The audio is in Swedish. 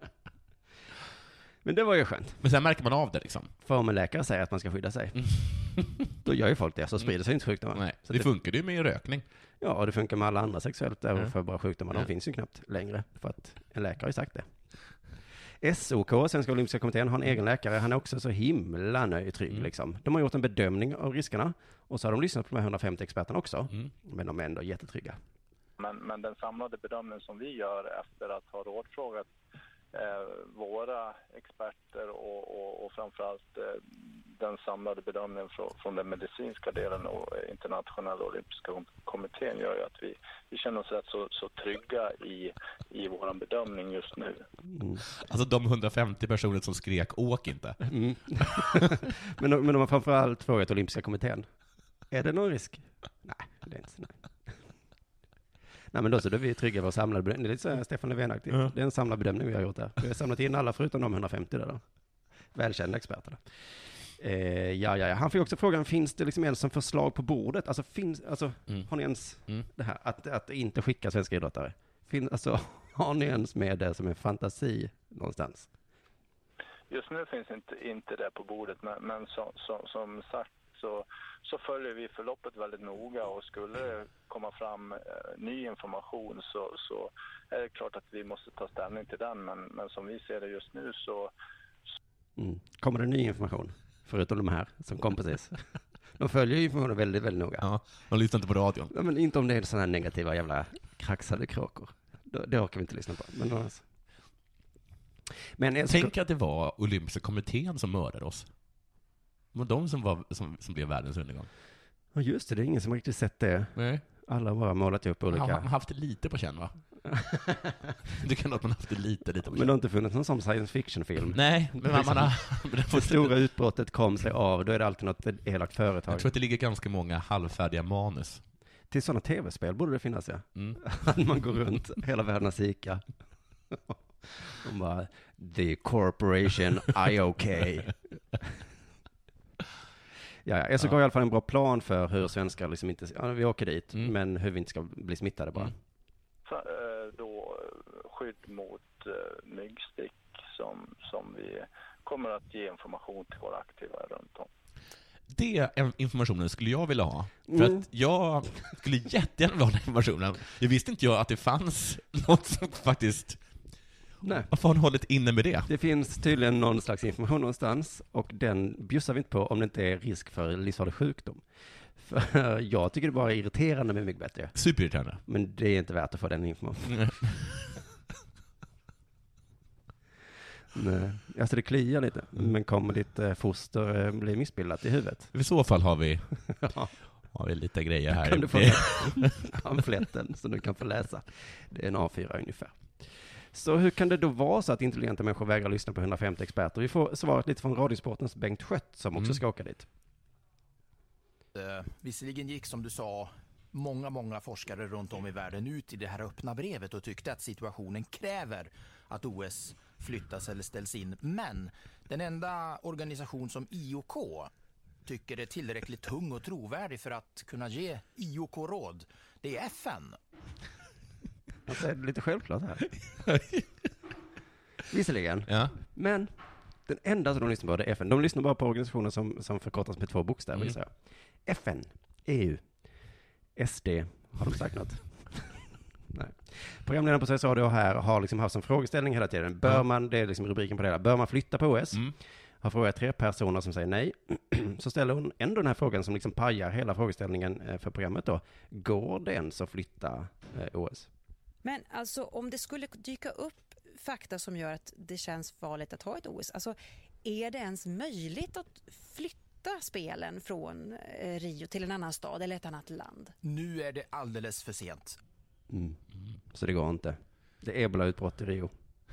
Men det var ju skönt. Men sen märker man av det liksom? För om en läkare säger att man ska skydda sig, då gör ju folk det, så sprider sig inte sjukdomar. Mm. Nej, Så det funkar ju med rökning. Ja, och det funkar med alla andra sexuellt överförbara sjukdomar. De Ja. finns ju knappt längre, för att en läkare har ju sagt det. SOK, Svenska Olympiska Kommittén, har en egen läkare. Han är också så himla nöjd och Mm. trygg. Liksom. De har gjort en bedömning av riskerna och så har de lyssnat på de här 150 experterna också. Mm. Men de är ändå jättetrygga. Men, men den samlade bedömning som vi gör efter att ha rådfrågat eh, våra experter och, och, och framförallt eh, den samlade bedömningen från, från den medicinska delen och eh, internationella olympiska kom- kommittén gör ju att vi, vi känner oss rätt så, så trygga i, i vår bedömning just nu. Alltså de 150 personer som skrek åk inte. men, de, men de har framförallt frågat Olympiska Kommittén. Är det någon risk? Nej, det är inte så. Nej. Nej men då så, då är vi trygga i vår samlade bedömning. Det är lite så här Stefan Löfven-aktigt. Ja. Det är en samlad bedömning vi har gjort där. Vi har samlat in alla förutom de 150 där då. Välkända experter. Eh, ja, ja, ja. Han fick också frågan, finns det liksom ens som förslag på bordet? Alltså, finns, alltså har ni ens det här att, att inte skicka svenska idrottare? Fin, alltså, har ni ens med det som en fantasi någonstans? Just nu finns inte, inte det på bordet, men, men som, som, som sagt så, så följer vi förloppet väldigt noga och skulle det komma fram eh, ny information så, så är det klart att vi måste ta ställning till den. Men, men som vi ser det just nu så Mm. Kommer det ny information? Förutom de här som kom precis. De följer ju informationen väldigt, väldigt noga. Ja, de lyssnar inte på radion. Ja, men inte om det är sådana här negativa jävla kraxade kråkor. Då, det orkar vi inte lyssna på. Men annars. Men jag Tänk att det var Olympiska kommittén som mördade oss. Det var de som, var, som, som blev världens undergång. Ja, just det, det är ingen som riktigt sett det. Nej. Alla har bara målat upp olika. Man har haft det lite på känn va? Du kan ha att man haft det lite, lite på Men det har känn. inte funnits någon sån science fiction-film. Nej, men man- man har- men det Det har- stora utbrottet kom sig av, då är det alltid något elakt företag. Jag tror att det ligger ganska många halvfärdiga manus. Till sådana tv-spel borde det finnas ja. Mm. Att man går runt, hela världen har Zika. De bara, the corporation IOK. Ja, ja. SOK har i alla fall en bra plan för hur svenskar liksom inte, ja, vi åker dit, men hur vi inte ska bli smittade bara. så, eh, då eh, skydd mot eh, myggstick som, som vi kommer att ge information till våra aktiva runt om. Det en- informationen skulle jag vilja ha. För Mm. att jag skulle jättegärna vilja ha den informationen. Jag visste inte jag att det fanns något som faktiskt... Nej. Varför har ni hållit inne med det? Det finns tydligen någon slags information någonstans och den bjussar vi inte på om det inte är risk för livsfarlig sjukdom. För jag tycker det bara är irriterande med mycket bättre. Superirriterande. Men det är inte värt att få den informationen. Nej. Alltså det kliar lite, men kommer ditt eh, foster eh, bli missbildat i huvudet? I så fall har vi, Ja. har vi lite grejer här. Kan du få Det- med pamfletten så du kan få läsa? Det är en A4 ungefär. Så hur kan det då vara så att intelligenta människor vägrar lyssna på 150 experter? Vi får svaret lite från Radiosportens Bengt Skött som också Mm. ska åka dit. Eh, visserligen gick som du sa många, många forskare runt om i världen ut i det här öppna brevet och tyckte att situationen kräver att OS flyttas eller ställs in. Men den enda organisation som IOK tycker är tillräckligt tung och trovärdig för att kunna ge IOK-råd, det är FN. Alltså, är det lite självklart här? Visserligen. Men Den enda som de lyssnar på det är FN. De lyssnar bara på organisationer som, som förkortas med två bokstäver, Mm. gissar jag. FN, EU, SD, har de sagt något? Nej. Programledaren på Sveriges Radio här har liksom haft som frågeställning hela tiden, bör man, det är liksom rubriken på det hela, bör man flytta på OS? Har frågat tre personer som säger nej. Så ställer hon ändå den här frågan som liksom pajar hela frågeställningen eh, för programmet då. Går det ens att flytta eh, OS? Men alltså om det skulle dyka upp fakta som gör att det känns farligt att ha ett OS, alltså är det ens möjligt att flytta spelen från eh, Rio till en annan stad eller ett annat land? Nu är det alldeles för sent. Mm. Så det går inte. Det är ebolautbrott i Rio.